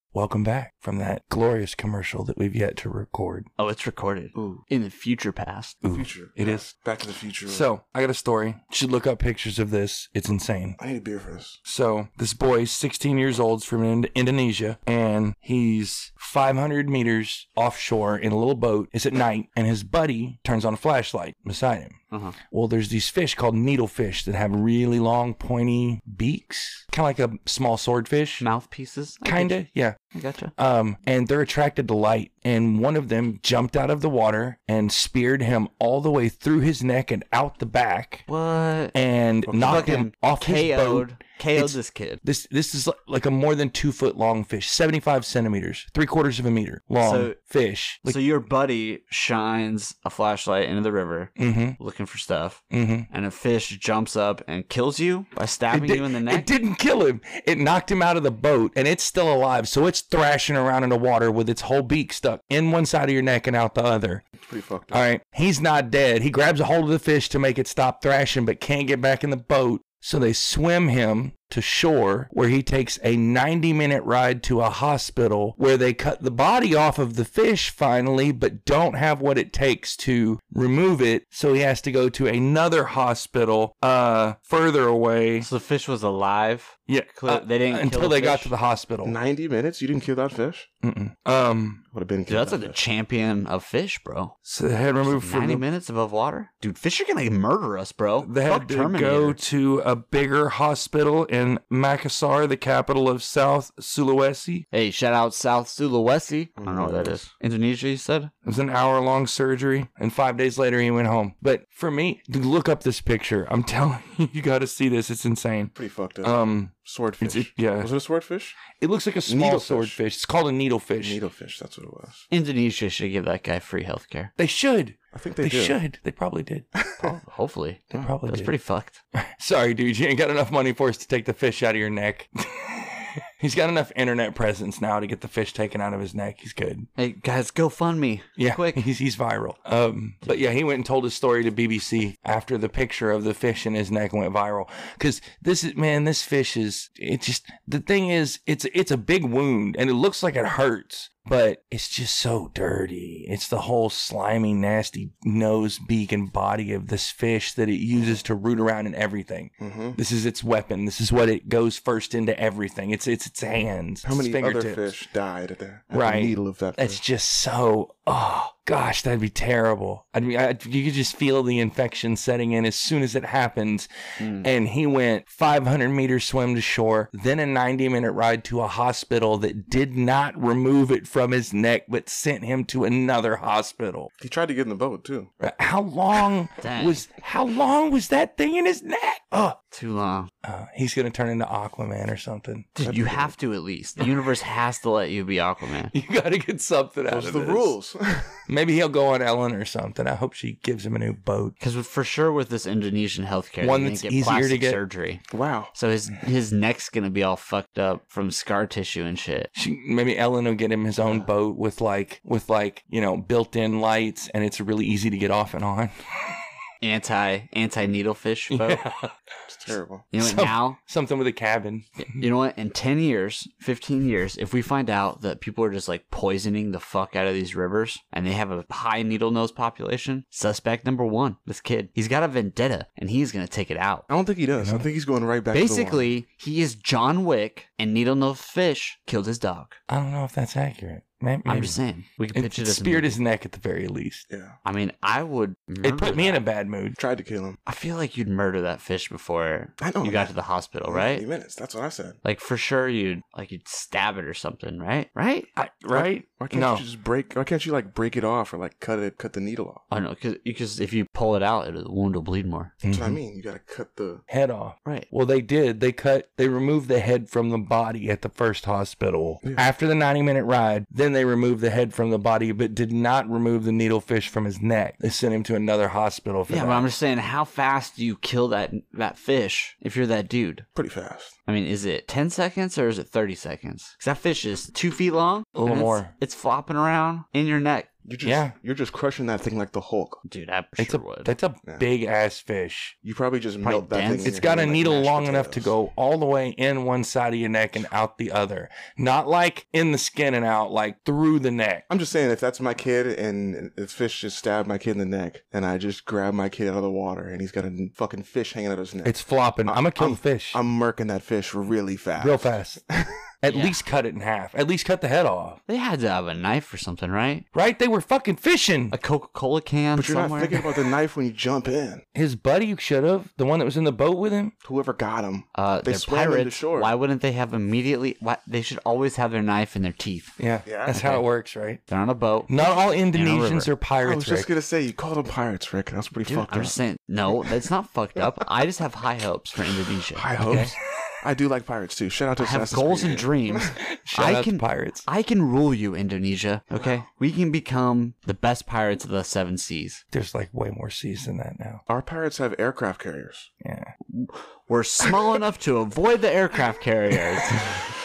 Welcome back from that glorious commercial that we've yet to record. Oh, it's recorded Ooh, in the future past. Ooh, future. It is. Back to the future. So, I got a story. You should look up pictures of this. It's insane. I need a beer for this. So, this boy, 16 years old, is from Ind- Indonesia, and he's 500 meters offshore in a little boat. It's at night, and his buddy turns on a flashlight beside him. Uh-huh. Well, there's these fish called needlefish that have really long, pointy beaks, kind of like a small swordfish. Mouthpieces. I get Kinda, you. yeah. I gotcha. um, and they're attracted to light. And one of them jumped out of the water and speared him all the way through his neck and out the back, What? and knocked him Fucking off his boat. KO'd. KO'd It's- this kid. This this is li- like a more than two foot long fish, seventy five centimeters, three quarters of a meter long So- fish. Like, so your buddy shines a flashlight into the river mm-hmm, looking for stuff, mm-hmm. and a fish jumps up and kills you by stabbing you in the neck. It didn't kill him. It knocked him out of the boat, and it's still alive. So it's thrashing around in the water with its whole beak stuck in one side of your neck and out the other. It's pretty fucked up. All right. He's not dead. He grabs a hold of the fish to make it stop thrashing, but can't get back in the boat. So they swim him to shore where he takes a 90 minute ride to a hospital where they cut the body off of the fish finally, but don't have what it takes to remove it. So he has to go to another hospital uh, further away. So the fish was alive. Yeah. Clear- they didn't kill Uh, until the they got fish? to the hospital. Ninety minutes. You didn't kill that fish. Mm-mm. Um, Would have been. Dude, killed that's like that the fish. champion of fish, bro. so they had removed from Ninety the minutes above water, dude. Fish are gonna murder us, bro. They Fuck had to Terminator. go to a bigger hospital in Makassar, the capital of South Sulawesi. Hey, shout out South Sulawesi. I don't know what that is. Indonesia, you said? It was an hour long surgery, and five days later he went home. But for me, dude, look up this picture. I'm telling you, you got to see this. It's insane. pretty fucked up. Um, swordfish. it's, it, yeah, Was it a swordfish? it looks like a small Needlefish. swordfish. It's called a needlefish. Needlefish. That's what it was. Indonesia should give that guy free healthcare. They should. I think They, they, did. should. They probably did. Ho- Hopefully. They probably That's did. pretty fucked. Sorry, dude, you ain't got enough money for us to take the fish out of your neck. He's got enough internet presence now to get the fish taken out of his neck. He's good. Hey, guys, go fund me. Yeah, Quick. He's he's viral. Um, but yeah, he went and told his story to BBC after the picture of the fish in his neck went viral. Because this is man, this fish is it just the thing is it's it's a big wound and it looks like it hurts, but it's just so dirty. It's the whole slimy, nasty nose, beak, and body of this fish that it uses to root around in everything. Mm-hmm. This is its weapon. This is what it goes first into everything. It's it's its hands. How its many other fingertips. fish died at the, at the Right. needle of that That's fish? just so. Oh gosh, that'd be terrible. I mean, I, you could just feel the infection setting in as soon as it happens. Hmm. Mm. And he went 500 meter swim to shore, then a 90 minute ride to a hospital that did not remove it from his neck, but sent him to another hospital. Uh, He tried to get in the boat too. How long Dang. was how long was that thing in his neck? Oh, Too long. Uh, he's gonna turn into Aquaman or something. Dude, That'd you be have to at least. The universe has to let you be Aquaman. You gotta get something out Those are of the this. rules. Maybe he'll go on Ellen or something. I hope she gives him a new boat. Because for sure with this Indonesian healthcare, One they didn't that's easier to plastic get. surgery. wow. So his his neck's gonna be all fucked up from scar tissue and shit. She, maybe Ellen will get him his own boat with like with like you know built-in lights, and it's really easy to get off and on. Anti anti needlefish boat. Yeah. It's terrible. You know what So- now? Something with a cabin. You know what? In ten years, fifteen years, if we find out that people are just like poisoning the fuck out of these rivers and they have a high needle nose population, suspect number one, this kid. He's got a vendetta and he's gonna take it out. I don't think he does. I think he's going right back. to the wall. Basically, he is John Wick and Needle Nose Fish killed his dog. I don't know if that's accurate. May- Maybe. I'm just saying. We can It, picture it this. speared his neck at the very least. yeah. I mean, I would. It murder put me in that. a bad mood. Tried to kill him. I feel like you'd murder that fish before I know. you got to the hospital, right? Twenty minutes. That's what I said. Like for sure, you'd like you'd stab it or something, right? Right? I, right? Why can't No. you just break? Why can't you like break it off or like cut it, cut the needle off? I don't know because if you pull it out, it'll, the wound will bleed more. That's what I Mhm. mean. You gotta cut the. Head off. Right. Well, they did. They cut. They removed the head from the body at the first hospital Yeah. after the 90-minute ride. Then they removed the head from the body, but did not remove the needlefish from his neck. They sent him to another hospital for Yeah, that. but I'm just saying, how fast do you kill that that fish if you're that dude? Pretty fast. I mean, is it 10 seconds or is it 30 seconds? Because that fish is two feet long. A little and it's- more. It's flopping around in your neck. You just, Yeah. You're just crushing that thing like the Hulk. Dude, I sure it's a would. that's a Yeah. big ass fish. You probably just Probably melt that dense. thing. in It's It's your got a hand like needle mashed long enough to potatoes. go all the way in one side of your neck and out the other. Not like in the skin and out, like through the neck. I'm just saying, if that's my kid and this fish just stabbed my kid in the neck, and I just grab my kid out of the water and he's got a fucking fish hanging out of his neck, It's flopping. I'm gonna kill the fish I'm murking that fish really fast. real fast. At Yeah. least cut it in half. At least cut the head off. they had to have a knife or something, right? Right? They were fucking fishing. A Coca Cola can But you're somewhere. not thinking about the knife when you jump in. His buddy should have, the one that was in the boat with him. Whoever got him. uh, They they are swam into pirates. shore. Why wouldn't they have immediately? Why, they should always have their knife in their teeth. Yeah. Yeah. That's how it works, right? They're on a boat. Not all river. Indonesians are I was pirates, just Rick. gonna say you called them pirates, Rick. That's pretty Dude, fucked I'm up. just saying. No, that's not fucked up. I just have high hopes for Indonesia. High hopes. I do like pirates too. Shout out to I have Assassin's goals Creed. and dreams. Shout I out can- to pirates. I can rule you, Indonesia. Okay, we can become the best pirates of the seven seas. There's like way more seas than that now. Our pirates have aircraft carriers. Yeah. We're small enough to avoid the aircraft carriers,